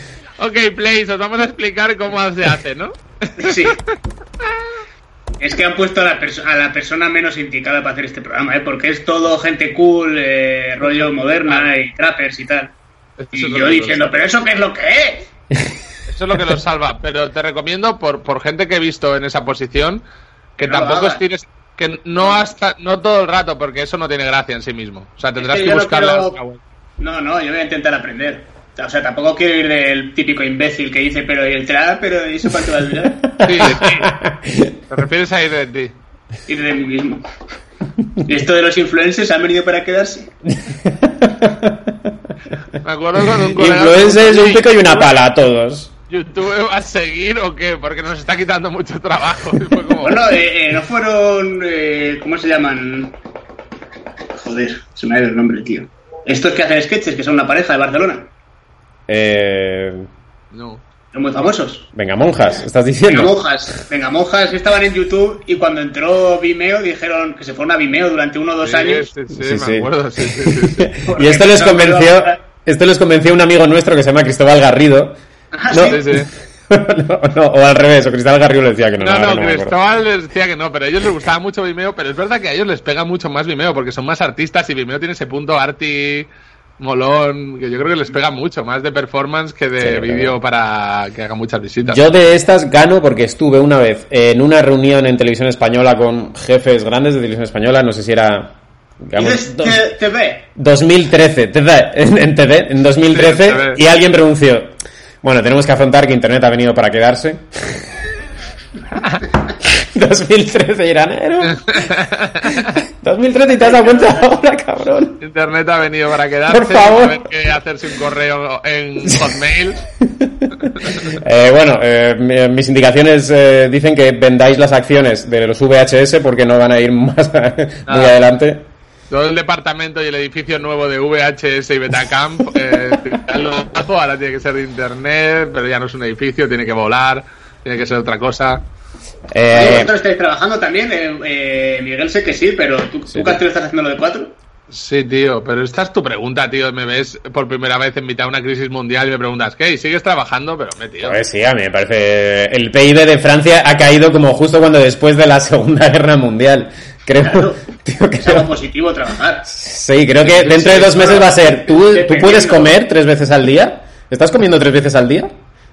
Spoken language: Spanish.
Ok, Plays, os vamos a explicar cómo se hace, ¿no? Sí. Es que han puesto a la, perso- a la persona menos indicada para hacer este programa, ¿eh? Porque es todo gente cool, eh, rollo moderna y trappers y tal. Eso es Y lo yo que- diciendo, ¿pero eso qué es lo que es? Eso es lo que los salva. Pero te recomiendo, por, por gente que he visto en esa posición, que No lo tampoco hagas. estires. Que no hasta no todo el rato, porque eso no tiene gracia en sí mismo. O sea, tendrás que que yo no buscar quiero- las- No, no, yo voy a intentar aprender. O sea, tampoco quiero ir del típico imbécil que dice, pero ¿y el trap? ¿Pero ¿y eso cuánto va a durar? Sí, sí. Te refieres a ir de ti. Ir de mí mismo. ¿Y esto de los influencers han venido para quedarse? Me acuerdo con un colega. Influencers, un pico y una pala a todos. ¿YouTube va a seguir o qué? Porque nos está quitando mucho trabajo. Y fue como, Bueno, eh, eh, no fueron... eh, ¿Cómo se llaman? Joder, se me ha ido el nombre, tío. Estos que hacen sketches, que son una pareja de Barcelona. Eh, no. Son muy famosos. venga, monjas, estás Venga, diciendo. monjas. Venga, monjas. Estaban en YouTube y cuando entró Vimeo dijeron que se fueron a Vimeo durante uno o dos Sí, años. sí, Sí, sí, me sí. acuerdo. Sí, sí, sí, sí. Y esto les convenció, esto les convenció a un amigo nuestro que se llama Cristóbal Garrido. Ah, No, Sí, sí. no, no, o al revés, o Cristóbal Garrido le decía que no. No, ahora no, me acuerdo. Cristóbal les decía que no, pero a ellos les gustaba mucho Vimeo, pero es verdad que a ellos les pega mucho más Vimeo porque son más artistas y Vimeo tiene ese punto arty, molón, que yo creo que les pega mucho más de performance que Sí, de yo creo vídeo para que haga muchas visitas. Yo de estas gano porque estuve una vez en una reunión en televisión española con jefes grandes de televisión española, no sé si era... digamos, Dices, dos- te, te ve. 2013, TV, en, en TV, en 2013, Sí, en TV. y alguien pronunció, bueno, tenemos que afrontar que Internet ha venido para quedarse. 2013 y eran, "Eh, no". 2013 y te has dado cuenta ahora, cabrón. Internet ha venido para quedarse. Por favor. saber que hacerse un correo en Hotmail. Eh, bueno, eh, mi- mis indicaciones eh, dicen que vendáis las acciones de los VHS porque no van a ir más a- muy Nada. adelante. Todo el departamento y el edificio nuevo de VHS y Betacamp, eh, tirarlo abajo, ahora tiene que ser de internet, pero ya no es un edificio, tiene que volar, tiene que ser otra cosa. Oye, Eh, vosotros estáis trabajando también. eh, eh, Miguel sé que sí, pero tú, Sí, tú, sí. Castillo, estás haciendo lo de cuatro. Sí, tío, pero esta es tu pregunta, tío. Me ves por primera vez en mitad de una crisis mundial y me preguntas, ¿qué? ¿Y ¿Sigues trabajando? Pero, me, tío. Pues sí, a mí me parece. El PIB de Francia ha caído como justo cuando después de la Segunda Guerra Mundial. Creo. Claro. Tío, creo- Es algo positivo trabajar. sí, creo que dentro de dos meses va a ser. ¿Tú, Qué tú puedes peligro. comer tres veces al día? ¿Estás comiendo tres veces al día?